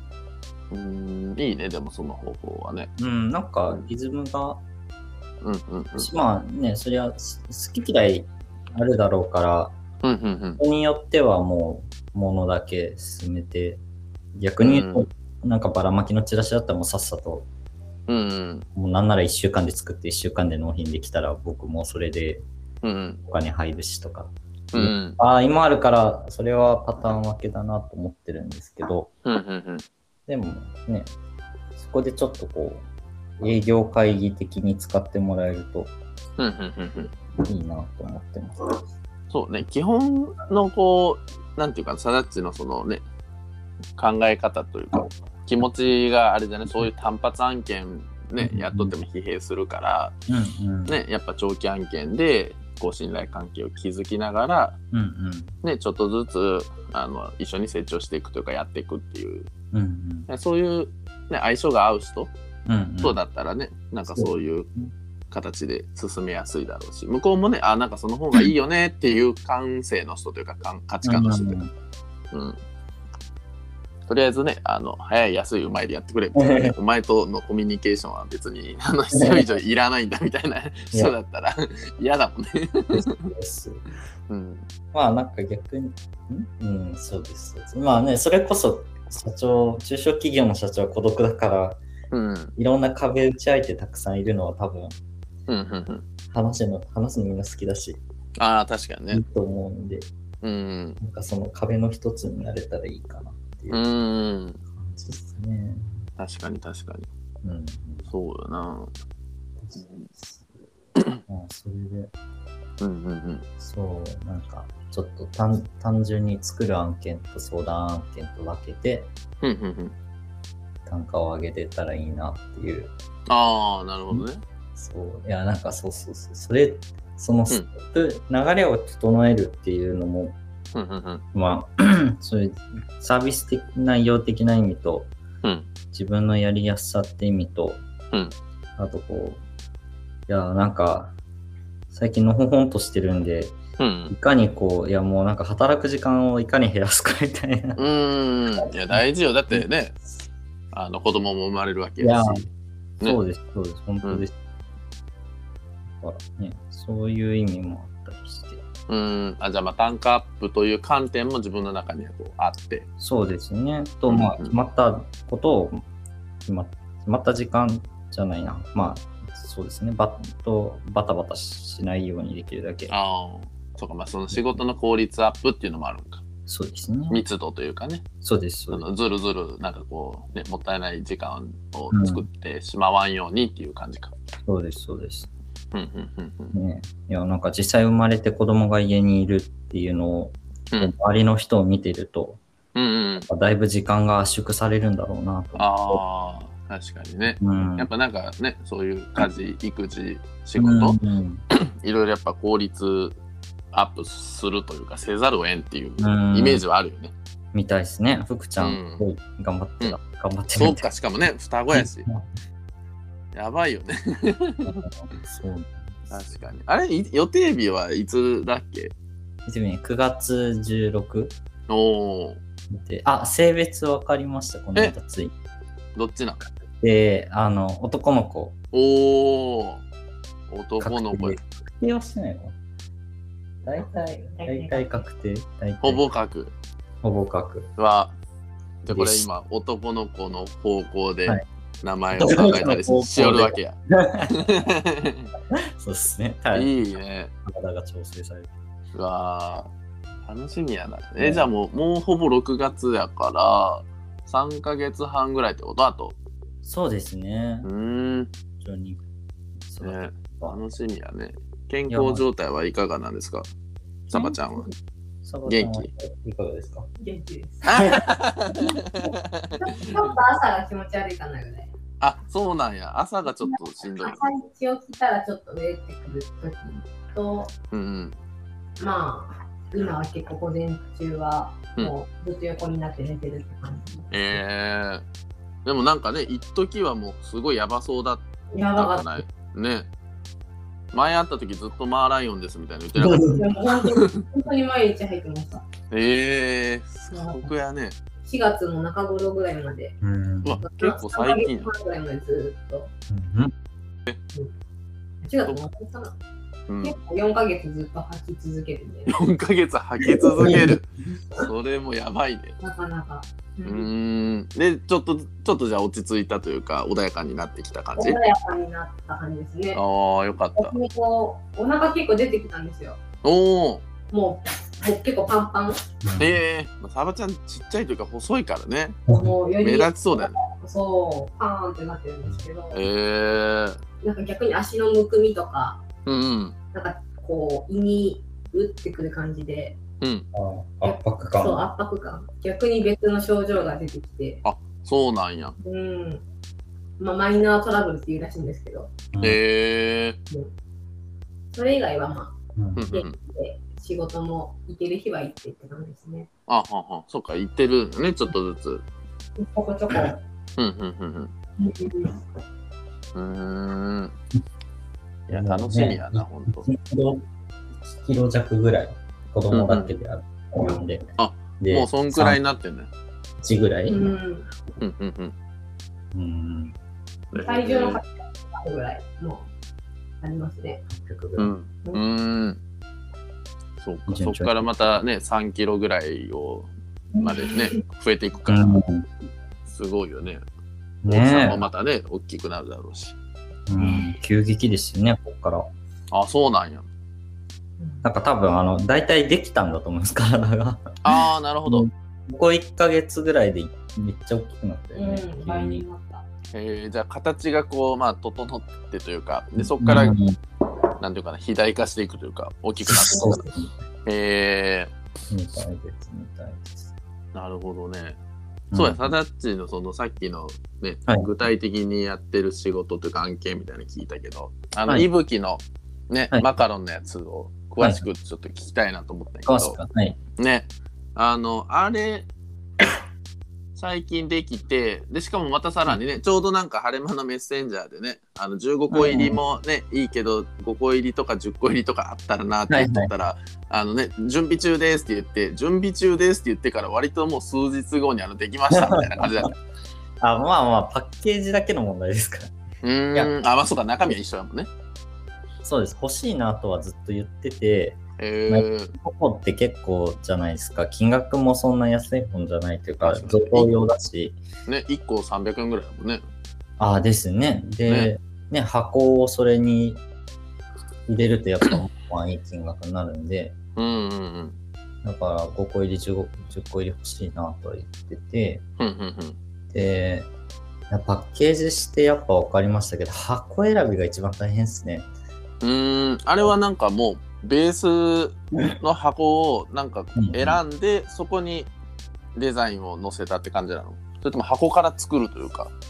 うん。うん、いいね、でもその方法はね。うん、なんかリズムが、うんうんうん。まあね、そりゃす好き嫌いあるだろうから、うんうんうん。人によってはもう、ものだけ進めて、逆に言うと、なんかばらまきのチラシだったらもうさっさと、うんうん。もうなんなら1週間で作って1週間で納品できたら僕もそれでうんお金入るしとか。うん。うんああ、今あるから、それはパターン分けだなと思ってるんですけど、うんうん。でもね、そこでちょっとこう、営業会議的に使ってもらえるとうんうんうんうん。いいなと思ってます。そうね、基本のこう、なんていうか、サダッチのそのね、考え方というか、気持ちがあれじゃね、そういう単発案件ね、うんやっとっても疲弊するから、うんうん。ね、やっぱ長期案件で、こう信頼関係を築きながら、うんうん。ね、ちょっとずつあの一緒に成長していくというかやっていくっていううんうん。そういう、ね、相性が合う人うんうん。とだったらね、なんかそういう形で進めやすいだろうし向こうもねあなんかその方がいいよねっていう感性の人というか 感価値観の人というか、うんとりあえずね、あの、早い、安い、うまいでやってくれみたいなねお前とのコミュニケーションは別に、あの、必要以上いらないんだみたいな人だったら嫌だもんね。うん。まあなんか逆に、んうん、そうです。そうですまあね、それこそ社長、中小企業の社長は孤独だから、うん。いろんな壁打ち相手たくさんいるのは多分、うん。うん。うん。話すの、話すのみんな好きだし、ああ、確かにね。いいと思うんで、うん。なんかその壁の一つになれたらいいかなっていうう感ん。じですね。確かに確かに。うん。そうよな。まあ、それで、うんうんうん。そう、なんか、ちょっと単単純に作る案件と相談案件と分けて、うんうんうん。単価を上げてたらいいなっていう。ああ、なるほどね。そう、いや、なんかそうそうそう。それ、そのステップ、流れを整えるっていうのも、うんうんうん。まあ、そういうサービス的内容的な意味と、うん自分のやりやすさって意味と、うんあとこう、いや、なんか、最近のほほんとしてるんで、うんいかにこう、いやもうなんか働く時間をいかに減らすかみたいな。うーん。いや、大事よ。だってね、あの、子供も生まれるわけいややし。ねそうです、そうです、本当です。だからね、そういう意味もあったりして。うん。あ、じゃあ、まあ、単価アップという観点も自分の中にはこうあって。そうですね。と、まあ、うん決まったことを、決ま決まった時間じゃないな。まあ、そうですね。バッとバタバタしないようにできるだけ。ああ。そうか、まあ、その仕事の効率アップっていうのもあるんか。そうですね。密度というかね。そうです、そそうです。のずるずる、なんかこう、ね、もったいない時間を作ってしまわんようにっていう感じか。そうです、そうです。うんうんうんうん。ね、いや、なんか実際生まれて子供が家にいるっていうのを、うん周りの人を見てると、うんうん。だいぶ時間が圧縮されるんだろうなと思ああ、確かにね。うん。やっぱなんかね、そういう家事、育児、仕事、うんうんいろいろやっぱ効率アップするというか、せざるを得んっていううんイメージはあるよね。みたいですね。福ちゃうん頑張ってた、頑張ってそうか、しかもね、双子やし。やばいよね。そう。確かに。あれ、い予定日はいつだっけ？一応ね9月16おお、で、あ、性別分かりました、この間つい。どっちなん？で、あの、男の子。おお、男の子確定はしてないの大体、大体確定。大体ほぼ書ほぼ確。は、じゃあこれ今、男の子の方向ではい名前を考えたりしよるわけや。そうですね。はい。いいね。体が調整される。うわあ楽しみやな。え、じゃあもう、もうほぼ6月やから、3ヶ月半ぐらいってこと？あと。そうですねう。ーん。非常に。そうね、だ楽しみやね。健康状態はいかがなんですか？サバちゃんは。元いかがですか？元気です。ちょっと朝が気持ち悪いかなぐらい。あ、そうなんや。朝がちょっとしんどい。朝一起きたらちょっと上ってくる時と、うんうん。まあ、今は結構午前中はうんもうずっと横になって寝てるって感じ。えー、でもなんかね、一時はもうすごいやばそうだっやばかった。たじゃない？ね。前会った時ずっとマーライオンですみたいな言ってなかった？本当に毎日入ってました。えー、すごやね。4月の中頃ぐらいまで。うんうわ、結構最近3ヶ月半ぐらいまでずっと。うん4月もかな。うん、結構4ヶ月ずっと吐き続けるんで、4ヶ月吐き続ける。それもやばいね。なかなか。うーん。で、ちょっと、ちょっとじゃあ落ち着いたというか、穏やかになってきた感じ？穏やかになった感じですね。ああ、よかったこう、お腹結構出てきたんですよ。おお。もう、もう結構パンパン。ええー、サバちゃんちっちゃいというか細いからね。もうより目立ちそうだよね。そう、パーンってなってるんですけど、ええー。なんか逆に足のむくみとか、うんうん。なんかこう、胃に打ってくる感じで、うん。あ圧迫そう、感。圧迫感。逆に別の症状が出てきて、そうなんや。うん。まあ、マイナートラブルっていうらしいんですけど、ええそれ以外はまあ、うん。仕事も行ける日は行ってって感じですね。あはは。そっか、言ってるね、ちょっとずつ。ちょこちょこ。うんうんうんうん。うーん。いや、楽しみやな、ほんと。1キロ、1キロ弱ぐらい子供だけであるんで。あでもうそんくらいになってんね。1ぐらい。うん。うんうんうんうん。体重の8ぐらいもありますね。800ぐらい。うん。うーん。そうか。そこからまたね、3キロぐらいをまでね、増えていくから、うんすごいよね。大きさもねまたね、大きくなるだろうし。え、うん。急激ですよね、ここから。あ、そうなんや。なんか多分、あの、大体できたんだと思うんです、体が。ああ、なるほど。ここ1ヶ月ぐらいでめっちゃ大きくなったよね、うん、にに。なった。えー、じゃあ形がこう、まあ、整ってというか、でそこから、うんなんていうかな、肥大化していくというか、大きくなっていそうくから。えみたいです、みたいです。ー、なるほどね。そうや、んサダッチのそのさっきのね、はい。具体的にやってる仕事というか案件みたいなの聞いたけど、あの、はい。いぶきのね、はい。マカロンのやつを詳しくちょっと聞きたいなと思ったけど、詳しくははい。ね、あの、あれ、最近できて、で、しかもまたさらにね、ちょうどなんか晴れ間のメッセンジャーでね、あの、15個入りもね、いいけど、5個入りとか10個入りとかあったらなって言ってたら、あのね、準備中ですって言って、準備中ですって言ってから割ともう数日後にあの、できましたみたいな感じだった。あ、まあまあ、パッケージだけの問題ですから。うーん、あ、まあそうか、中身は一緒だもんね。そうです。欲しいなとはずっと言ってて、えー、ココって結構じゃないですか。金額もそんな安い本じゃないというか、贈答用だし。ね、1個300円ぐらいだもんね。ああ、ですね。で、ねね箱をそれに入れるとやっぱ、まあいい金額になるんで、うんうんうん。だから5個入り15、10個入り欲しいなとは言ってて、うんうんうん。で、パッケージしてやっぱ分かりましたけど、箱選びが一番大変ですね。うーん、あれはなんかもうベースの箱をなんか選んで、そこにデザインを載せたって感じなの？それとも箱から作るというか。